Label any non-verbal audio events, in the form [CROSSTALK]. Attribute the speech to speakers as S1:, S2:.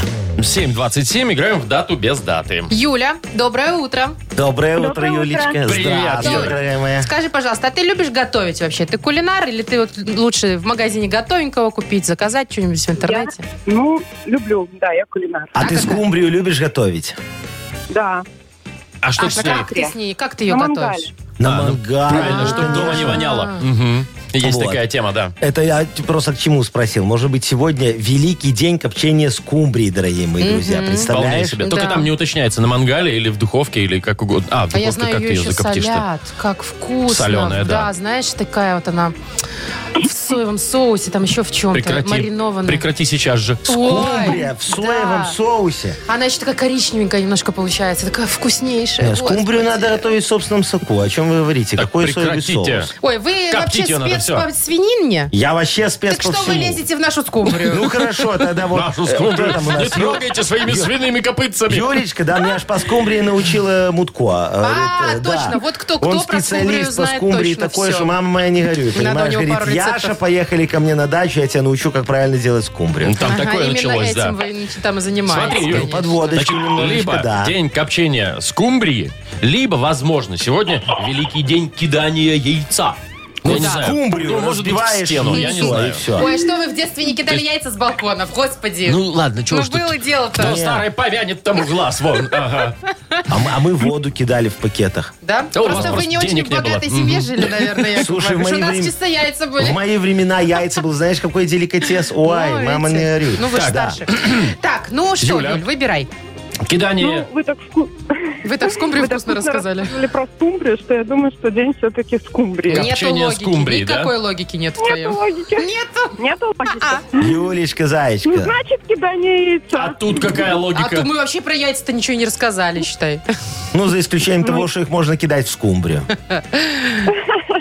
S1: 7.27, играем в дату без даты.
S2: Юля, доброе утро.
S3: Доброе утро, Юлечка.
S1: Привет,
S3: Здравствуй,
S1: Юля.
S3: дорогая моя.
S2: Скажи, пожалуйста, а ты любишь готовить вообще? Ты кулинар или ты вот лучше в магазине готовенького купить, заказать что-нибудь в интернете?
S4: Ну, люблю, да, я кулинар.
S3: А ты скумбрию любишь готовить?
S4: Да.
S1: А что
S2: А
S1: ты с ней?
S2: как ты с ней? Как ты ее
S4: На
S2: готовишь?
S3: На
S1: ну,
S3: мангале.
S1: Правильно,
S3: ну,
S1: чтобы дома не
S3: конечно.
S1: воняло. Мгм. Есть
S3: Вот.
S1: такая тема, да.
S3: Это я т- просто к чему спросил. Может быть, сегодня великий день копчения скумбрии, дорогие мои друзья.
S1: Вполне
S3: Представляешь?
S1: себе. Только
S2: Да.
S1: там не уточняется, на мангале или в духовке, или как угодно. А, в
S2: А я
S1: духовке
S2: знаю,
S1: как ты
S2: ее
S1: ее
S2: еще
S1: закоптишь-то?
S2: солят. Как вкусно.
S1: Соленая, да.
S2: знаешь, такая вот она в соевом соусе, там еще в чем-то, маринованная.
S1: прекрати сейчас же.
S3: Скумбрия
S2: Ой,
S3: в соевом
S2: да.
S3: соусе.
S2: Она еще такая коричневенькая немножко получается, такая вкуснейшая.
S3: Э, Скумбрию
S2: Господи.
S3: надо готовить в собственном соку. О чем вы говорите?
S1: Так,
S3: Какой соевый
S1: прекратите.
S3: соус?
S2: Ой, вы вообще
S1: Коптить её надо,
S2: спец
S1: всё.
S2: по свинине?
S3: Я вообще
S2: Так
S3: спец по
S2: что вы
S3: всему.
S2: лезете в нашу
S1: [LAUGHS]
S2: скумбрию?
S3: Ну хорошо, тогда вот...
S1: Нашу
S3: э,
S1: скумбрию. ну,
S3: кто там у
S1: Не
S3: нас?
S1: трогайте своими свиными копытцами.
S3: Юлечка, да, меня аж по скумбрии научила Мутко.
S2: А,
S3: Говорит, э, да.
S2: точно, вот кто- кто
S3: Он
S2: про скумбрию
S3: специалист по
S2: знает
S3: скумбрии
S2: точно
S3: такой,
S2: всё.
S3: что мама моя не горюй.
S2: Надо у
S3: Понимаешь,
S2: него пару
S3: говорит, Яша,
S2: рецептов.
S3: поехали ко мне на дачу, я тебя научу, как правильно делать скумбрию.
S1: Ну, Там
S2: Ага,
S1: такое
S2: именно
S1: началось, да.
S2: этим вы там и занимаетесь.
S1: Смотри, Юль,
S2: конечно.
S3: Подводочку
S1: Значит,
S3: немножечко,
S1: либо
S3: да.
S1: день копчения скумбрии, либо, возможно, сегодня великий день кидания яйца. Ну, я не знаю.
S3: Скумбрию
S1: Ну, может быть, в
S3: разбиваешь
S1: стену,
S3: и
S1: я не
S3: всё,
S1: знаю.
S3: И все.
S2: Ой, что вы в детстве не кидали яйца с балконов, господи.
S1: Ну, ладно, чего
S2: Ну,
S1: ж тут.
S2: было
S1: Кто
S2: дело-то.
S1: старый повянет, тому в глаз, вон. Ага.
S3: А, мы- а мы воду кидали в пакетах.
S2: Да?
S1: у вас
S2: Просто вы
S1: просто
S2: не очень
S1: денег
S2: в
S1: не было.
S2: богатой семье жили, наверное, Яков
S3: Слушай, в
S2: Маркович.
S3: мои
S2: У нас
S3: времена-
S2: чисто яйца
S3: В
S2: были.
S3: мои времена яйца был, знаешь, какой деликатес.
S2: Ну,
S3: Ой, мама не
S2: видите.
S3: горюй.
S2: Ну, вы же
S3: Так, да.
S2: старше.
S1: [CLEARS THROAT]
S2: Так, ну что,
S1: Юля.
S2: Юль, выбирай.
S4: Ну,
S1: Кидание.
S4: вы так, вку...
S2: Вы так скумбрию
S4: вы так [LAUGHS]
S2: вкусно рассказали.
S4: рассказали про скумбрию, что я думаю, что день все-таки скумбрия.
S1: Нет.
S2: Нету
S1: Копчение
S2: логики,
S1: скумбрии, да?
S2: никакой логики нет в твоем.
S4: логики.
S2: Нету.
S4: Нету логики.
S2: А.
S3: Юлечка,
S4: Ну,
S3: зайчка.
S4: значит, кидание
S1: А
S4: яйца.
S1: тут какая
S2: А то
S1: логика?
S2: мы вообще про яйца-то ничего не рассказали,
S3: [LAUGHS]
S2: считай.
S3: Ну, за исключением того, что их можно кидать в скумбрию.